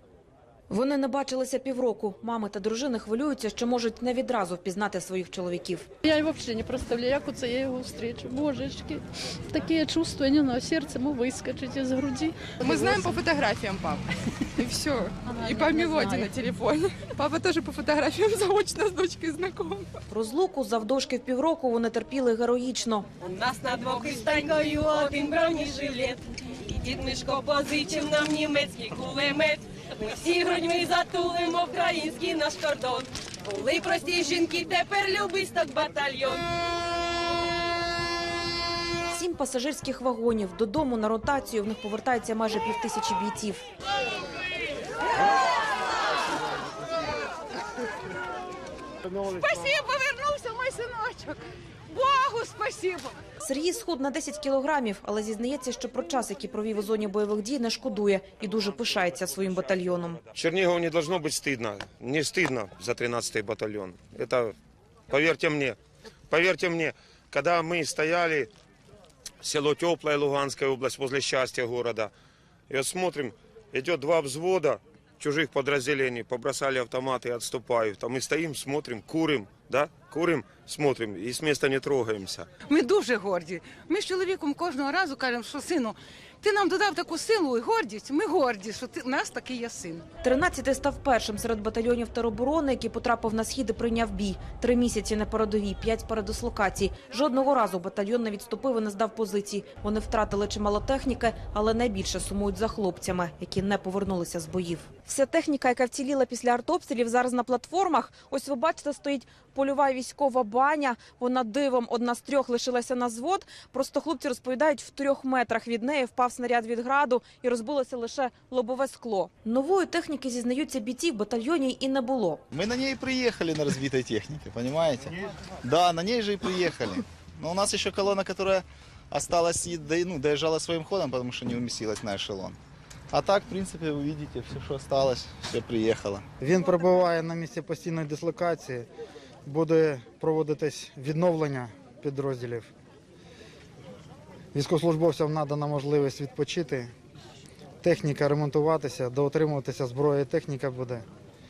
Вони не бачилися півроку. Мами та дружини хвилюються, що можуть не відразу впізнати своїх чоловіків. Я і взагалі не представляю, як оце я його встречу. Божечки, таке чувство, не знаю, серце ему выскочить из груди. Мы знаем по фотографиям пап. И все. И по мелодии на телефоне. Папа тоже по фотографиям заочно с дочкой знаком. Розлуку завдовжки в півроку вони терпіли героїчно. У нас на двох із танькою один бронежилет. І дід Мишко позичив нам німецький кулемет. Ми всі грудьми затулимо український наш кордон. Були прості жінки, тепер любисток батальйон. Сім пасажирських вагонів. Додому на ротацію в них повертається майже півтисячі бійців. Спасибо, повернувся мій синочок. Богу спасибо. Сергій схуд на 10 кілограмів, але зізнається, що про час, який провів у зоні бойових дій, не шкодує і дуже пишається своїм батальйоном. Чернігову не має бути стидно. Не стидно за 13-й батальйон. Це, повірте мені, повірте мені, коли ми стояли, в село Теплое, Луганська область, возле щастя города, і от смотрим, йде два взводи чужих подразделений, побросали автоматы и отступают. Там мы стоим, смотрим, курим, да, курим, смотрим, и с места не трогаемся. Ми дуже горді. Ми з чоловіком кожного разу кажемо, що сину, ти нам додав таку силу і гордість. Ми горді, що ти у нас такий є син. 13-й став першим серед батальйонів тероборони, який потрапив на схід і прийняв бій. Три місяці на передовій, п'ять передислокацій. Жодного разу батальйон не відступив і не здав позицій. Вони втратили чимало техніки, але найбільше сумують за хлопцями, які не повернулися з боїв. Вся техніка, яка вціліла після артобстрілів, зараз на платформах. Ось ви бачите, стоїть польова військова баня. Вона дивом одна з трьох лишилася на звод. Просто хлопці розповідають, в трьох метрах від неї впав снаряд від граду і розбилося лише лобове скло. Нової техніки зізнаються бійці в батальйоні і не було. Ми на неї приїхали на розбитій техніці, розумієте? Да, на ній же і приїхали. Но у нас ще колона, яка осталась і ну, доїжджала своїм ходом, тому що не вмістилась на ешелон. А так, в принципі, ви бачите, все, що залишилось, все приїхало. Він перебуває на місці постійної дислокації. Буде проводитись відновлення підрозділів. Військовослужбовцям надана можливість відпочити, техніка ремонтуватися, доотримуватися зброя і техніка буде.